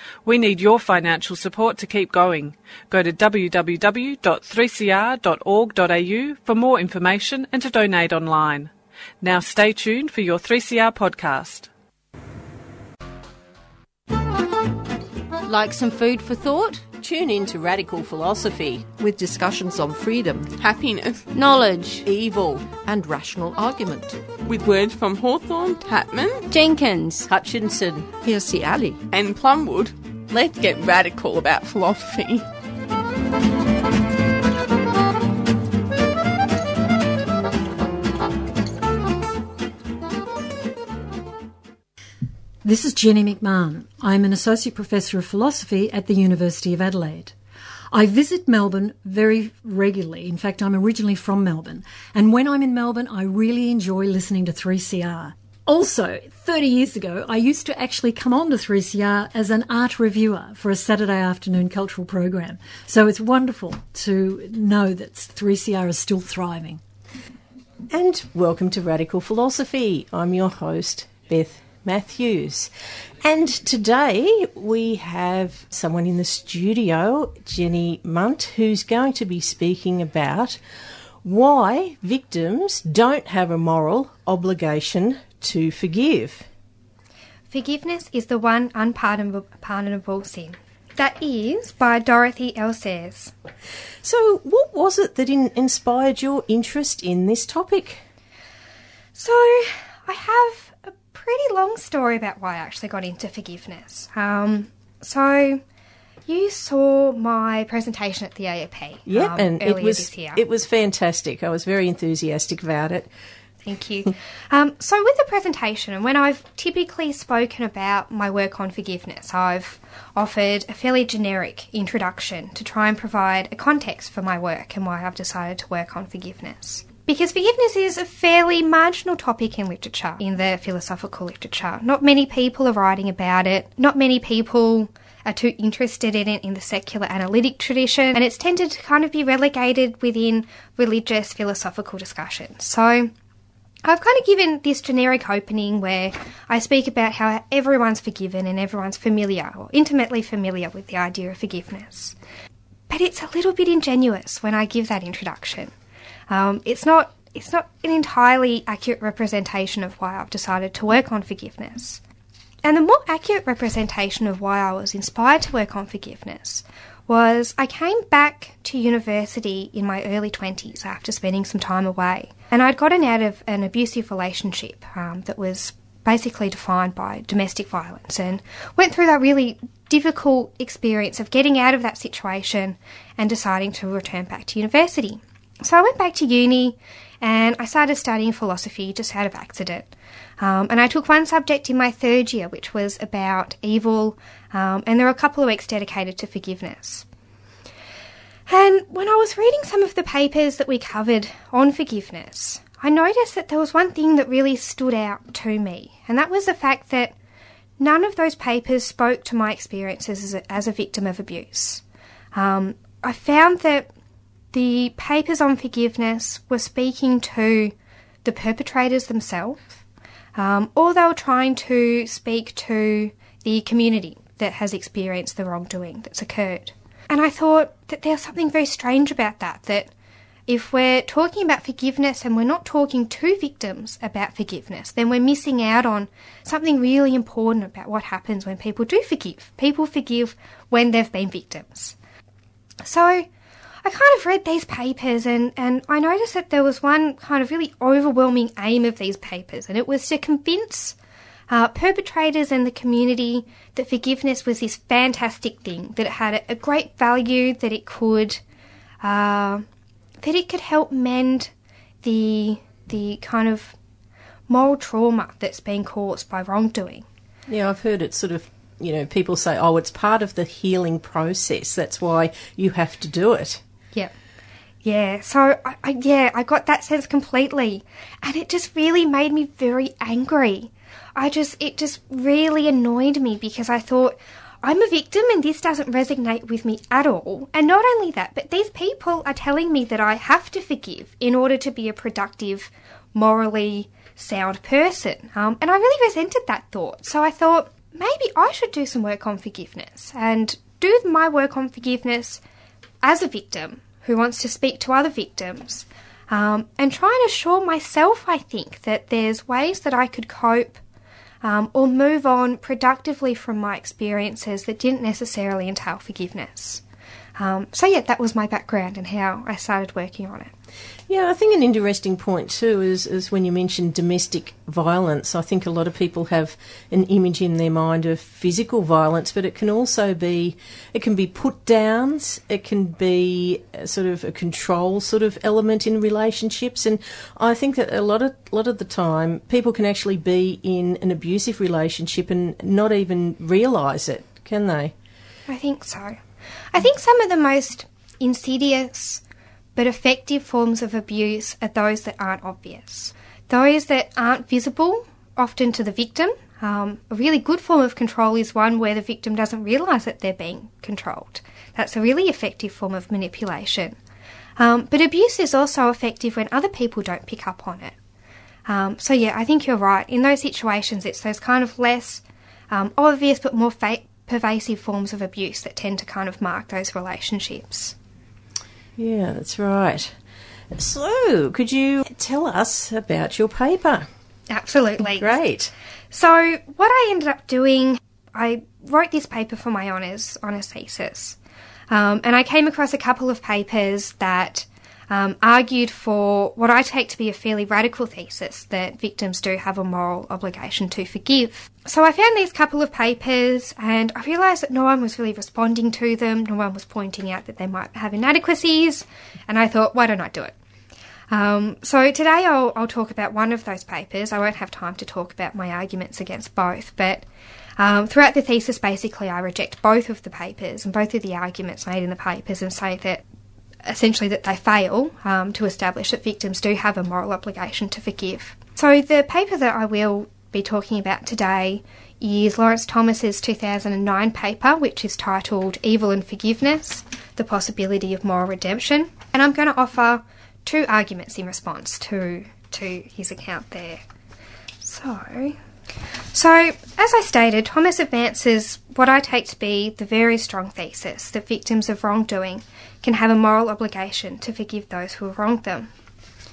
We need your financial support to keep going. Go to www.3cr.org.au for more information and to donate online. Now stay tuned for your 3CR podcast. Like some food for thought? Tune in to Radical Philosophy, with discussions on freedom, happiness, Knowledge, evil, and rational argument. with words from Hawthorne, Tatman, Jenkins, Hutchinson, Here's Ali. and Plumwood. Let's get radical about philosophy. This is Jenny McMahon. I'm an Associate Professor of Philosophy at the University of Adelaide. I visit Melbourne very regularly. In fact, I'm originally from Melbourne. And when I'm in Melbourne, I really enjoy listening to 3CR. Also, 30 years ago, I used to actually come on to 3CR as an art reviewer for a Saturday afternoon cultural program. So it's wonderful to know that 3CR is still thriving. and welcome to Radical Philosophy. I'm your host, Beth Matthews. And today we have someone in the studio, Jenny Munt, who's going to be speaking about why victims don't have a moral obligation to forgive. Forgiveness is the one unpardonable sin. That is by Dorothy L. Sayers. So, what was it that in- inspired your interest in this topic? So, I have pretty long story about why I actually got into forgiveness. Um, so, you saw my presentation at the AAP Yep, um, and earlier it was this year. it was fantastic. I was very enthusiastic about it. Thank you. Um, so, with the presentation, and when I've typically spoken about my work on forgiveness, I've offered a fairly generic introduction to try and provide a context for my work and why I've decided to work on forgiveness. Because forgiveness is a fairly marginal topic in literature, in the philosophical literature. Not many people are writing about it, not many people are too interested in it in the secular analytic tradition, and it's tended to kind of be relegated within religious philosophical discussions. So, I've kind of given this generic opening where I speak about how everyone's forgiven and everyone's familiar or intimately familiar with the idea of forgiveness. But it's a little bit ingenuous when I give that introduction. Um, it's not it's not an entirely accurate representation of why I've decided to work on forgiveness. And the more accurate representation of why I was inspired to work on forgiveness was I came back to university in my early 20s after spending some time away. And I'd gotten out of an abusive relationship um, that was basically defined by domestic violence and went through that really difficult experience of getting out of that situation and deciding to return back to university. So I went back to uni and I started studying philosophy just out of accident. Um, and I took one subject in my third year, which was about evil, um, and there were a couple of weeks dedicated to forgiveness. And when I was reading some of the papers that we covered on forgiveness, I noticed that there was one thing that really stood out to me, and that was the fact that none of those papers spoke to my experiences as a, as a victim of abuse. Um, I found that the papers on forgiveness were speaking to the perpetrators themselves, um, or they were trying to speak to the community that has experienced the wrongdoing that's occurred. And I thought that there's something very strange about that, that if we're talking about forgiveness and we're not talking to victims about forgiveness, then we're missing out on something really important about what happens when people do forgive. People forgive when they've been victims. So I kind of read these papers and, and I noticed that there was one kind of really overwhelming aim of these papers, and it was to convince uh, perpetrators and the community that forgiveness was this fantastic thing, that it had a, great value, that it could uh, that it could help mend the the kind of moral trauma that's been caused by wrongdoing. Yeah, I've heard it sort of, you know, people say, oh, it's part of the healing process. That's why you have to do it. Yep. Yeah, so I, I, yeah, I got that sense completely, and it just really made me very angry. I just, it just really annoyed me because I thought, I'm a victim and this doesn't resonate with me at all. And not only that, but these people are telling me that I have to forgive in order to be a productive, morally sound person. Um, and I really resented that thought. So I thought maybe I should do some work on forgiveness and do my work on forgiveness as a victim who wants to speak to other victims um, and try and assure myself, I think, that there's ways that I could cope um, or move on productively from my experiences that didn't necessarily entail forgiveness. Um, so, yeah, that was my background and how I started working on it. Yeah, I think an interesting point too is, is when you mentioned domestic violence. I think a lot of people have an image in their mind of physical violence, but it can also be it can be put downs, it can be uh, sort of a control sort of element in relationships, and I think that a lot of lot of the time people can actually be in an abusive relationship and not even realise it, can they? I think so. I think some of the most insidious but effective forms of abuse are those that aren't obvious. Those that aren't visible, often to the victim. Um, a really good form of control is one where the victim doesn't realise that they're being controlled. That's a really effective form of manipulation. Um, but abuse is also effective when other people don't pick up on it. Um, so, yeah, I think you're right. In those situations, it's those kind of less um, obvious but more fa- pervasive forms of abuse that tend to kind of mark those relationships. Yeah, that's right. So, could you tell us about your paper? Absolutely. Great. So, what I ended up doing, I wrote this paper for my honours honours thesis, um, and I came across a couple of papers that um, argued for what I take to be a fairly radical thesis that victims do have a moral obligation to forgive. So I found these couple of papers and I realised that no one was really responding to them, no one was pointing out that they might have inadequacies, and I thought, why don't I do it? Um, so today I'll, I'll, talk about one of those papers. I won't have time to talk about my arguments against both, but um, throughout the thesis, basically, I reject both of the papers and both of the arguments made in the papers and say that essentially that they fail um, to establish that victims do have a moral obligation to forgive. So the paper that I will be talking about today is Laurence Thomas's 2009 paper, which is titled Evil and Forgiveness The Possibility of Moral Redemption. And I'm going to offer two arguments in response to, to his account there. So, so, as I stated, Thomas advances what I take to be the very strong thesis that victims of wrongdoing can have a moral obligation to forgive those who have wronged them.